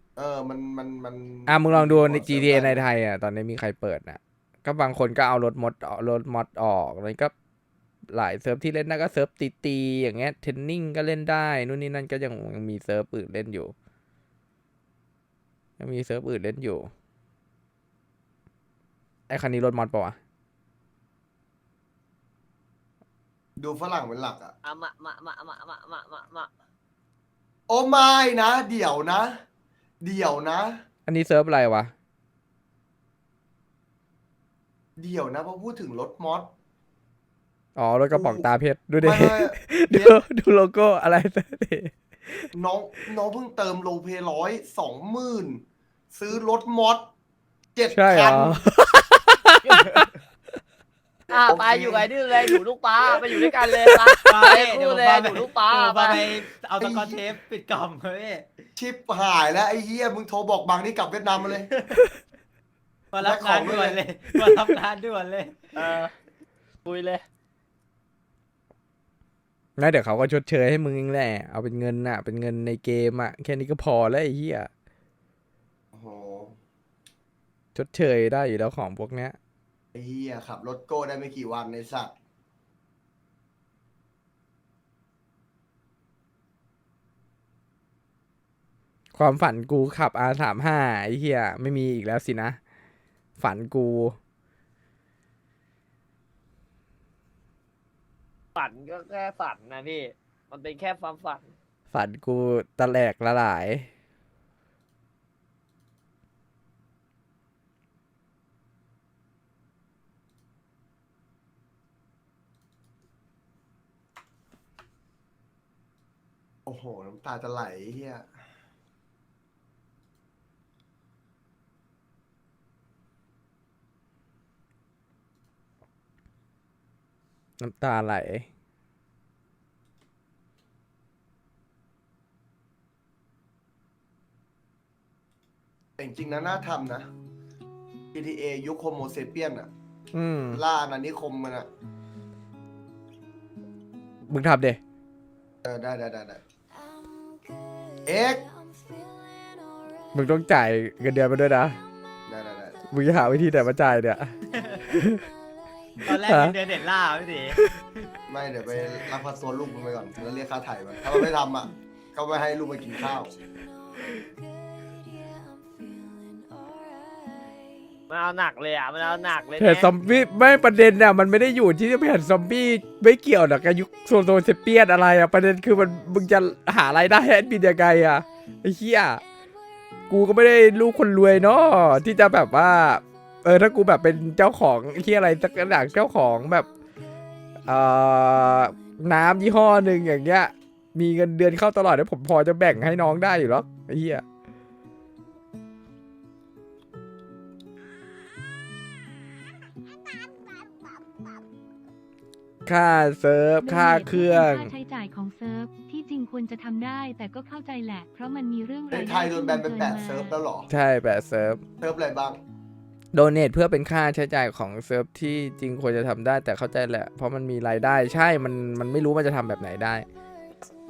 เออมันมันมันอะมึงลองดูในรีพร์ต GTA ในได้ไทยอะตอนนี้มีใครเปิดน่ะ ก็บางคนก็เอารถมดเอารถมอดออกแล้วก็ หลายเซิร์ฟที่เล่นได้ก็เซิร์ฟตีตีๆอย่างเงี้ยเทนนิ่งก็เล่นได้นู่นนี่นั่นก็ยังยังมีเซิร์ฟอื่นเล่นอยู่ยังมีเซิร์ฟอื่นเล่นอยู่ไอ้คันนี้รถมอดปะวะดูฝรั่งเป็นหลักอะอะมามามามามามามามาโอ้ไม่นะ เดี๋ยวนะ เดี๋ยวนะ อันนี้เซิร์ฟอะไรวะ เดี๋ยวนะพอพูดถึงรถมอส อ๋อรถกระป๋องตาเพชรดูดิไม่ไม่ดูดูโลโก้อะไรดิน้องน้องเพิ่งเติมโลเพร้อยสองหมื่นซื้อรถมอสเจ็ดใช่เหรคัน ออะโอเคไปอยู่ไงดื้อเลยอยู่ลูกปลาไปอยู่ด้วยกันเลยไปไปไปเดี๋ยวพูผดมเลยพาไปอยู่ลูกปลาเดี๋ยวผมไปพาไปเอาสกอตเทปปิดกล่องเฮ้ยชิปหายแล้วไอ้เหี้ยมึงโทรบอกบางนี่กลับเวียดนามมาเลย มารับงานด่วนเลยมารับงานด่วนเลย เออคุยเลย งั้นเดี๋ยวเขาก็ชดเชยให้มึงเองแหละ เอาเป็นเงินน่ะ เป็นเงินในเกมอะแค่นี้ก็พอแล้วไอ้เหี้ยโอ้โหชดเชยได้อยู่แล้วของพวกเนี้ย ไอ้เหี้ยขับรถโก้ได้ไม่กี่วันในสัตว์ความฝันกูขับ R สามห้าไอ้เหี้ยไม่มีอีกแล้วสินะ ฝันกู ฝันก็แค่ฝันนะพี่ มันเป็นแค่ความฝัน ฝันกูตะแหลกละหลาย โอ้โห น้ำตาจะไหลไอ้เหี้ย น้ำตาไหล แต่จริงๆนะน่าทำนะ GTA ยุคโฮโมเซเปียนอะอืม ล่าอาณานิคมมันอะมึงทำเดเออได้ได้ได้ได้เอ็กซ์มึงต้องจ่ายเงินเดือนมาด้วยนะ ได้ได้ได้ มึงจะหาวิธีไหนมาจ่ายเนี่ย ตอนแรกฮะเป็นเดือนเด็ดล่าพี่ตีไม่เดี๋ยวไปรับพาตัวลูกมึงไปก่อนแล้วเรียกค่าไถ่มันถ้ามันไม่ทำอะก็ไม่ให้ลูกไปกินข้าว มันเอาหนักเลยอะ มันเอาหนักเลยแผ่นซอมบี้ไม่ประเด็นน่ะมันไม่ได้อยู่ที่แผ่นซอมบี้ไม่เกี่ยวกับยุคโซโซเซเปียนอะไรอะประเด็นคือมันมึงจะหารายได้ให้แอดมินยังไงอะไอ้เหี้ยกูก็ไม่ได้ลูกคนรวยเนาะที่จะแบบว่า เออถ้ากูแบบเป็นเจ้าของไอ้เหี้ยอะไรสักอย่างเจ้าของแบบเอ่อน้ำยี่ห้อหนึ่งอย่างเงี้ย มีเงินเดือนเข้าตลอดแล้วผมพอจะแบ่งให้น้องได้อยู่หรอกไอ้เหี้ยค่าเซิร์ฟค่าเครื่องค่าใช้จ่ายของเซิร์ฟที่จริงควรจะทำได้ แต่ก็เข้าใจแหละ เพราะมันมีเรื่องในรายไทได้ยโดนที่แบมันนเป็นเกินแปดมาเซิร์ฟแล้วเหรอ ใช่แปดเซิร์ฟเซิร์ฟอะไรบ้าง โดเนทเพื่อเป็นค่าใช้จ่ายของเซิร์ฟที่จริงควรจะทำได้ แต่เข้าใจแหละ เพราะมันมีรายได้ใช่ มันมันไม่รู้มันจะทำแบบไหนได้